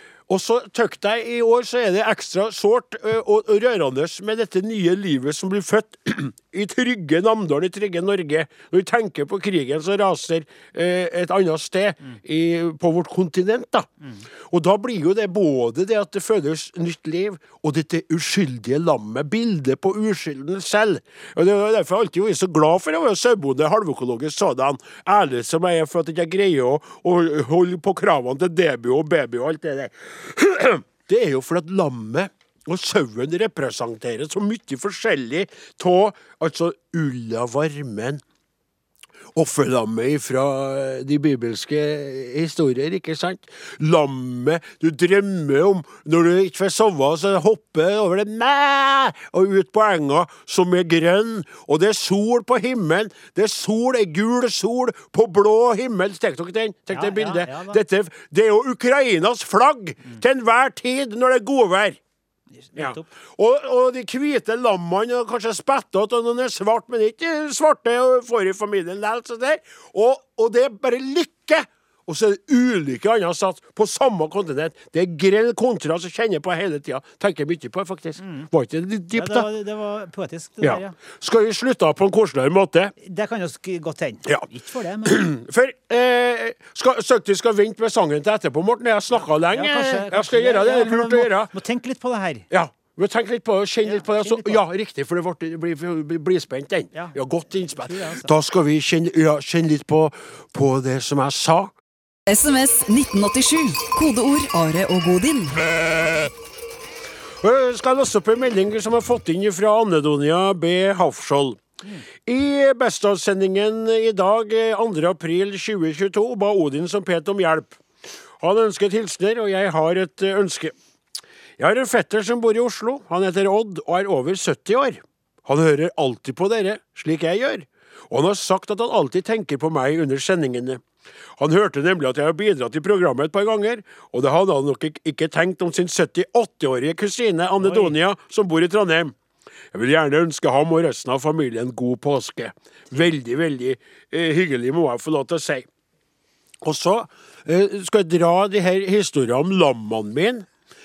Og så tøkk deg, i år så er det ekstra sårt og, og rørende med dette nye livet som blir født i trygge Namdalen, i trygge Norge. Når vi tenker på krigen som raser et annet sted i, på vårt kontinent. da. Og da blir jo det både det at det fødes nytt liv, og dette uskyldige lammet. Bildet på uskylden selv. Og Det er derfor jeg alltid vært så glad for å være sauebonde, halvøkologisk sådan. Ærlig som jeg er for at jeg ikke greier å, å holde på kravene til DB og baby og alt det der. Det er jo fordi at lammet og sauen representerer så mye forskjellig av altså ulla, varmen, offerlammet fra de bibelske historier, ikke sant? Lammet du drømmer om når du ikke får sove, så hopper over det mæ, og ut på enga som er grønn, og det er sol på himmelen. Det er sol, ei gul sol på blå himmel. Tenk dere den? Tenk Ja, det bildet. ja, ja. Dette, det er jo Ukrainas flagg til enhver tid når det er godvær. Ja. Og, og de hvite lammene og kanskje spettete, og noen er svart, men ikke svarte får i familien likevel. Og, og det er bare lykke! Og så er det ulike andre satt på samme kontinent. Det er grell kontrast som kjenner på hele tida. Tenker mye på, faktisk. Var ikke det litt Mm. Ja, dypt, det, da? var, det var poetisk, det Ja. der, ja. Skal vi slutte på en koseligere måte? Det kan jo sk- godt hende. Ja. Ikke for det, men For eh, skal, Søk du skal vente med sangen til etterpå, Morten? Jeg har snakka lenge. Ja, kanskje- jeg kanskje skal gjøre det. ja, Det er lurt å må- gjøre. Må tenke litt på det her. Ja. Men tenk litt på det, kjenn litt på det. Så, ja, riktig, for det blir, blir, blir spent, den. Ja. Ja, godt jeg, altså. Da skal vi kjenne, ja, kjenne litt på, på det som jeg sa. SMS 1987. Kodeord Are og Godin. Jeg skal laste opp en melding som jeg har fått inn fra Anne-Donia B. Hafskjold. I Bestadsendingen i dag, eh, 2. april 2022, ba Odin som pet om hjelp. Han ønsket hilsener, og jeg har et ønske. Jeg har en fetter som bor i Oslo. Han heter Odd og er over 70 år. Han hører alltid på dere, slik jeg gjør, og han har sagt at han alltid tenker på meg under sendingene. Han hørte nemlig at jeg har bidratt i programmet et par ganger, og det hadde han nok ikke tenkt om sin 78-årige kusine Anne Oi. Donia, som bor i Trondheim. Jeg vil gjerne ønske ham og resten av familien god påske. Veldig, veldig eh, hyggelig, må jeg få lov til å si. Og så eh, skal jeg dra de her historiene om lammene mine